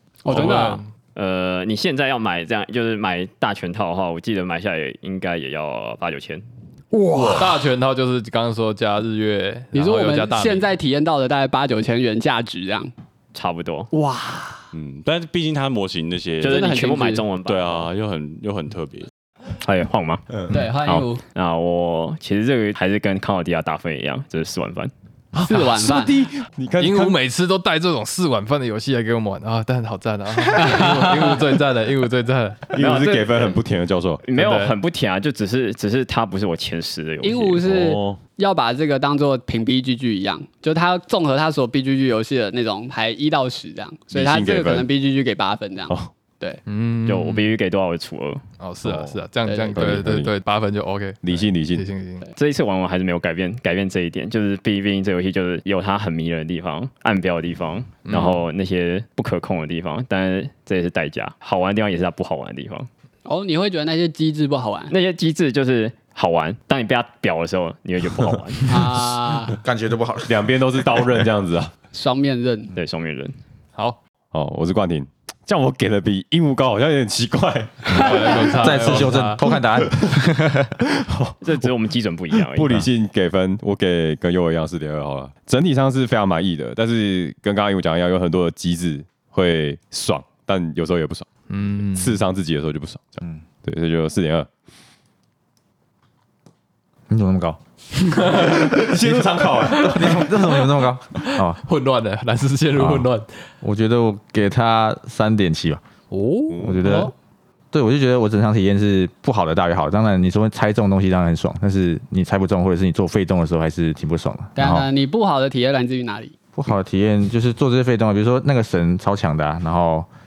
哦，真的啊，呃，你现在要买这样，就是买大全套的话，我记得买下来也应该也要八九千。大全套就是刚刚说加日月，你说我然后又加们大米现在体验到的大概八九千元价值这样，差不多，嗯，但是毕竟它模型那些，就是你全部买中文版。对，啊，又很又很特别，哎，换我吗？嗯对，哎欢好迎那我其实这个还是跟康考迪亚打分一样，就是四碗饭。四碗饭。你看鹦鹉看每次都带这种四碗饭的游戏来给我们玩啊，但好 赞啊！啊鹦鹉鹦鹉最赞了，鹦鹉最赞了。鹦鹉没有是这给分很不甜的教授，没有真的很不甜啊，就只是只是它不是我前十的游戏。鹦鹉是哦要把这个当做评 B G G 一样，就它综合它所有 B G G 游戏的那种排一到十这样，所以它这个可能 B G G 给八分这样。对，嗯，就我必须给多少我除二。哦，是啊，是啊，这样对这样，对对对对对对，八分就 OK。理性理行性行，行，这一次玩我还是没有改变改变这一点，就是毕竟这游戏就是有它很迷人的地方、暗标的地方，嗯然后那些不可控的地方，但是这也是代价。好玩的地方也是它不好玩的地方， 哦，你会觉得那些机制不好玩那些机制就是好玩，当你被它表的时候，你会觉得不好 玩。啊？感觉都不好。两边都是刀刃这样子啊。双面刃，对，双面人， 好，哦，我是冠廷，这样我给的比鹦鹉高好像有点奇怪，再再次修哎正，偷看答案。这只是我们基准不一样而已。不理性给分，我给跟佑一样四点二好了。整体上是非常满意的，但是跟刚刚鹦鹉讲一样，有很多的机制会爽，但有时候也不爽，嗯，刺伤自己的时候就不爽，这样。嗯对，所以就四点 二，你怎么那 么高？进入常考。哎你怎么这怎么有那么高？混乱的，蓝斯陷入混乱。我觉得我给他三点七吧。哦，我觉得，对我就觉得我整场体验是不好的大于好。当然，你说猜中东西当然很爽，但是你猜不中，或者是你做废动的时候，还是挺不爽的。当然后然，你不好的体验来自于哪里？不好的体验就是做这些废动，比如说那个神超强的、啊，然后